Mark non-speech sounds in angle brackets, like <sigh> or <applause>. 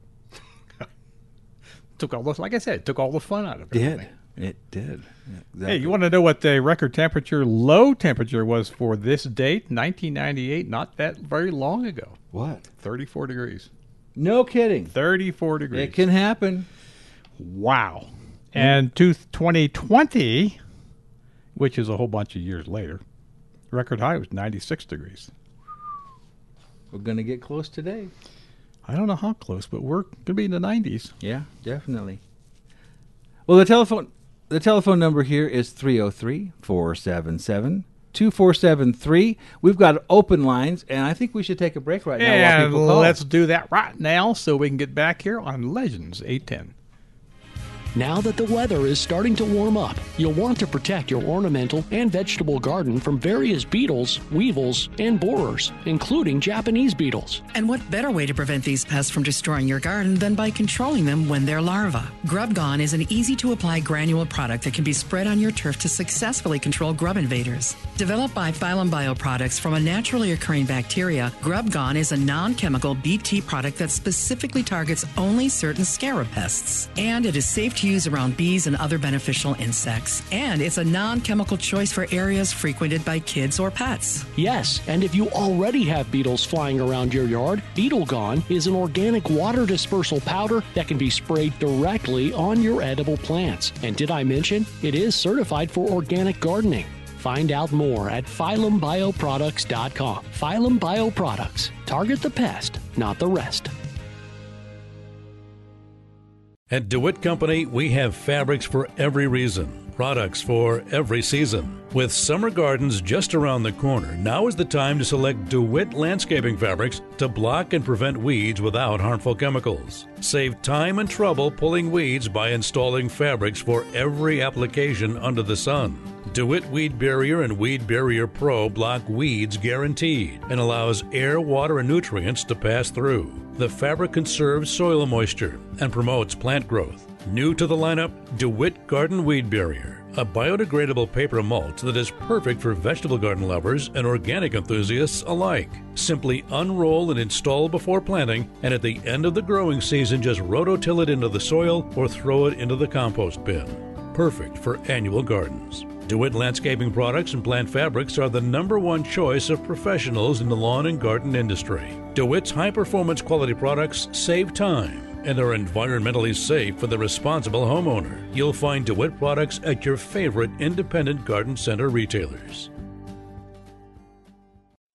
<laughs> took all the like I said, took all the fun out of it. Did. It did. Hey, you want to know what the record temperature, low temperature was for this date, 1998, not that very long ago? What? 34 degrees. No kidding. 34 degrees. It can happen. Wow. And to 2020, which is a whole bunch of years later, record high was 96 degrees. We're going to get close today. I don't know how close, but we're going to be in the 90s. Yeah, definitely. Well, the telephone the telephone number here is 303-477-2473. We've got open lines and I think we should take a break right now while And people call. let's do that right now so we can get back here on Legends 810. Now that the weather is starting to warm up, you'll want to protect your ornamental and vegetable garden from various beetles, weevils, and borers, including Japanese beetles. And what better way to prevent these pests from destroying your garden than by controlling them when they're larvae? Grub Gone is an easy to apply granule product that can be spread on your turf to successfully control grub invaders. Developed by Phylum Bioproducts from a naturally occurring bacteria, Grub Gone is a non chemical BT product that specifically targets only certain scarab pests. And it is safe to use around bees and other beneficial insects. And it's a non chemical choice for areas frequented by kids or pets. Yes, and if you already have beetles flying around your yard, Beetle Gone is an organic water dispersal powder that can be sprayed directly on your edible plants. And did I mention it is certified for organic gardening? Find out more at phyllumbioproducts.com. Phylum Bioproducts. Target the pest, not the rest. At DeWitt Company, we have fabrics for every reason, products for every season. With summer gardens just around the corner, now is the time to select DeWitt landscaping fabrics to block and prevent weeds without harmful chemicals. Save time and trouble pulling weeds by installing fabrics for every application under the sun. DeWitt Weed Barrier and Weed Barrier Pro block weeds guaranteed and allows air, water, and nutrients to pass through. The fabric conserves soil moisture and promotes plant growth. New to the lineup, DeWitt Garden Weed Barrier, a biodegradable paper mulch that is perfect for vegetable garden lovers and organic enthusiasts alike. Simply unroll and install before planting, and at the end of the growing season, just rototill it into the soil or throw it into the compost bin perfect for annual gardens. DeWitt Landscaping Products and Plant Fabrics are the number one choice of professionals in the lawn and garden industry. DeWitt's high performance quality products save time and are environmentally safe for the responsible homeowner. You'll find DeWitt products at your favorite independent garden center retailers.